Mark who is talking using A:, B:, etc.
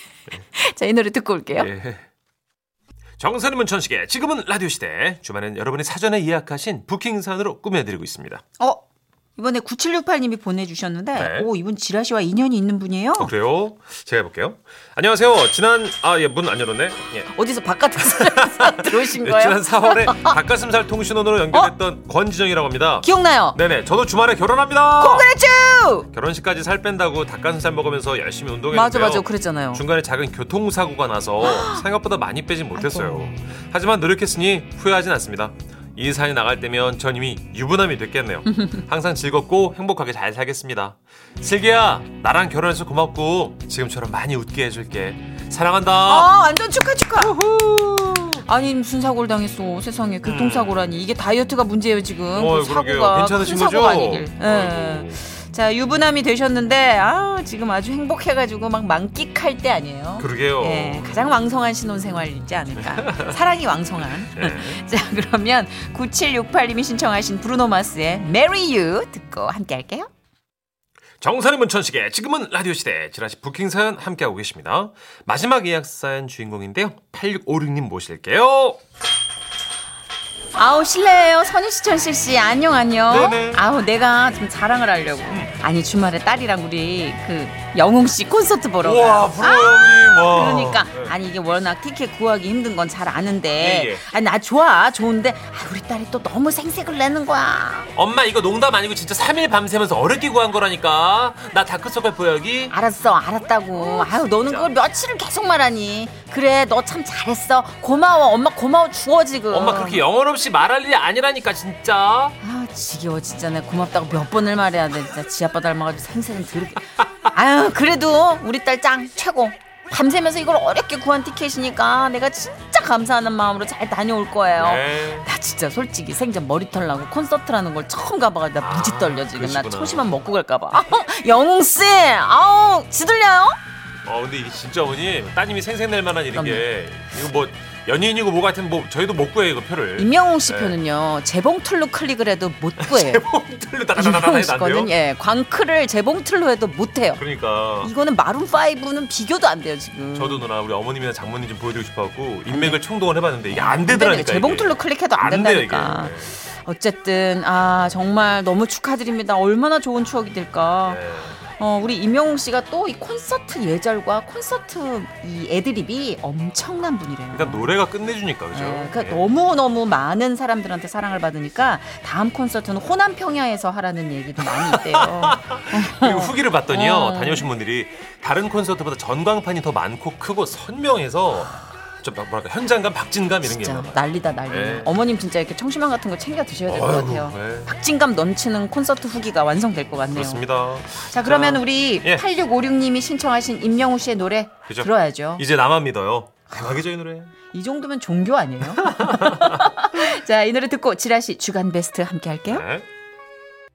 A: 자, 이 노래 듣고 올게요.
B: 예. 정선이 문천식의 지금은 라디오 시대 주말엔 여러분이 사전에 예약하신 부킹산으로 꾸며드리고 있습니다.
A: 어 이번에 9768님이 보내주셨는데
B: 네.
A: 오 이분 지라 씨와 인연이 있는 분이에요.
B: 어, 그래요? 제가 해볼게요. 안녕하세요. 지난 아예문 안 열었네. 예.
A: 어디서 바깥에서 들어오신
B: 예,
A: 거예요? 어?
B: 지난 4월에 닭가슴살 통신원으로 연결됐던 권진영이라고 합니다.
A: 기억나요?
B: 네네, 저도 주말에 결혼합니다.
A: 콩그레츠
B: 결혼식까지 살 뺀다고 닭가슴살 먹으면서 열심히 운동했는데요.
A: 맞아 맞아 그랬잖아요.
B: 중간에 작은 교통사고가 나서 생각보다 많이 빼진 못했어요. 하지만 노력했으니 후회하진 않습니다. 이 사연이 나갈 때면 전 이미 유부남이 됐겠네요. 항상 즐겁고 행복하게 잘 살겠습니다. 슬기야, 나랑 결혼해서 고맙고 지금처럼 많이 웃게 해줄게. 사랑한다.
A: 아 완전 축하 축하. 아니 무슨 사고를 당했어 세상에 교통사고라니 이게 다이어트가 문제예요 지금
B: 어이,
A: 그 사고가
B: 괜찮으신
A: 큰 사고가
B: 거죠?
A: 아니길. 예.
B: 아이고,
A: 자 유부남이 되셨는데 아 지금 아주 행복해가지고 막 만끽할 때 아니에요.
B: 그러게요.
A: 예, 가장 왕성한 신혼생활이지 않을까. 사랑이 왕성한.
B: 네.
A: 자 그러면 9768님이 신청하신 브루노마스의 Marry You 듣고 함께 할게요.
B: 정선의 문천식의 지금은 라디오 시대 지라시 부킹 사연 함께하고 계십니다. 마지막 예약 사연 주인공인데요. 8656님 모실게요.
A: 아우 실례예요 선희 씨 천실 씨 안녕 안녕
B: 네네. 음.
A: 아우 내가 좀 자랑을 하려고 아니 주말에 딸이랑 우리 그 영웅 씨 콘서트 보러
B: 우와
A: 가요 아,
B: 부러워요 형님. 와.
A: 그러니까
B: 네.
A: 아니 이게 워낙 티켓 구하기 힘든 건 잘 아는데
B: 예, 예.
A: 아니 나 좋아 좋은데 아, 우리 딸이 또 너무 생색을 내는 거야
B: 엄마 이거 농담 아니고 진짜 3일 밤새면서 어렵게 구한 거라니까. 나 다크서클 보여기.
A: 알았어 알았다고 아유 너는 그걸 며칠을 계속 말하니 그래 너 참 잘했어 고마워 엄마 고마워 죽어 지금
B: 엄마 그렇게 영혼 없이 말할 일이 아니라니까 진짜.
A: 아 지겨워 진짜 내 고맙다고 몇 번을 말해야 돼 진짜 지 아빠 닮아가지고 생색은 들게 아유 그래도 우리 딸 짱 최고 밤새면서 이걸 어렵게 구한 티켓이니까 내가 진짜 감사하는 마음으로 잘 다녀올 거예요
B: 네.
A: 나 진짜 솔직히 생전 머리털 나고 콘서트라는 걸 처음 가봐가지고 나 무지
B: 아,
A: 떨려 지금 나
B: 그러시구나.
A: 초심만 먹고 갈까봐 영웅씨 아우 지들려요?
B: 어 근데 이게 진짜 어머니 따님이 생색낼 만한 일인 게 이거 뭐 연예인이고 뭐가 하여튼 뭐 저희도 못 구해요 이거 표를.
A: 임영웅 씨
B: 네.
A: 표는요 재봉틀로 클릭을 해도 못 구해요
B: 틀로 다가다가다
A: 임영웅 씨
B: 해도 안
A: 거는
B: 돼요.
A: 예 광클을 재봉틀로 해도 못해요
B: 그러니까
A: 이거는 마룬 5는 비교도 안 돼요 지금.
B: 저도 누나 우리 어머님이나 장모님 좀 보여드리고 싶어갖고
A: 네.
B: 인맥을 총동원 해봤는데 이게 안
A: 안 되네.
B: 되더라니까.
A: 재봉틀로
B: 이게.
A: 클릭해도 안,
B: 안 돼요, 이게.
A: 된다니까. 어쨌든 아 정말 너무 축하드립니다. 얼마나 좋은 추억이 될까.
B: 네.
A: 어 우리 임영웅 씨가 또 이 콘서트 예절과 콘서트 이 애드립이 엄청난 분이래요.
B: 일단 그러니까 노래가 끝내주니까 그죠.
A: 예, 그러니까
B: 예.
A: 너무 너무 많은 사람들한테 사랑을 받으니까 다음 콘서트는 호남 평야에서 하라는 얘기도 많이 있대요.
B: 그리고 후기를 봤더니요
A: 어.
B: 다녀오신 분들이 다른 콘서트보다 전광판이 더 많고 크고 선명해서 좀 뭐랄까 현장감 박진감 이런 게
A: 진짜
B: 있나 봐요.
A: 난리다 난리.
B: 예.
A: 어머님 진짜 이렇게 청심환 같은 거 챙겨 드셔야 될 것
B: 아이고,
A: 같아요.
B: 예.
A: 박진감 넘치는 콘서트 후기가 완성될 것 같네요.
B: 그렇습니다.
A: 자 그러면
B: 자,
A: 우리
B: 예.
A: 8656님이 신청하신 임영웅 씨의 노래
B: 그죠.
A: 들어야죠.
B: 이제 나만 믿어요. 대박이죠 이 노래.
A: 이 정도면 종교 아니에요? 자 이 노래 듣고 지라시 주간 베스트 함께 할게요.
B: 네.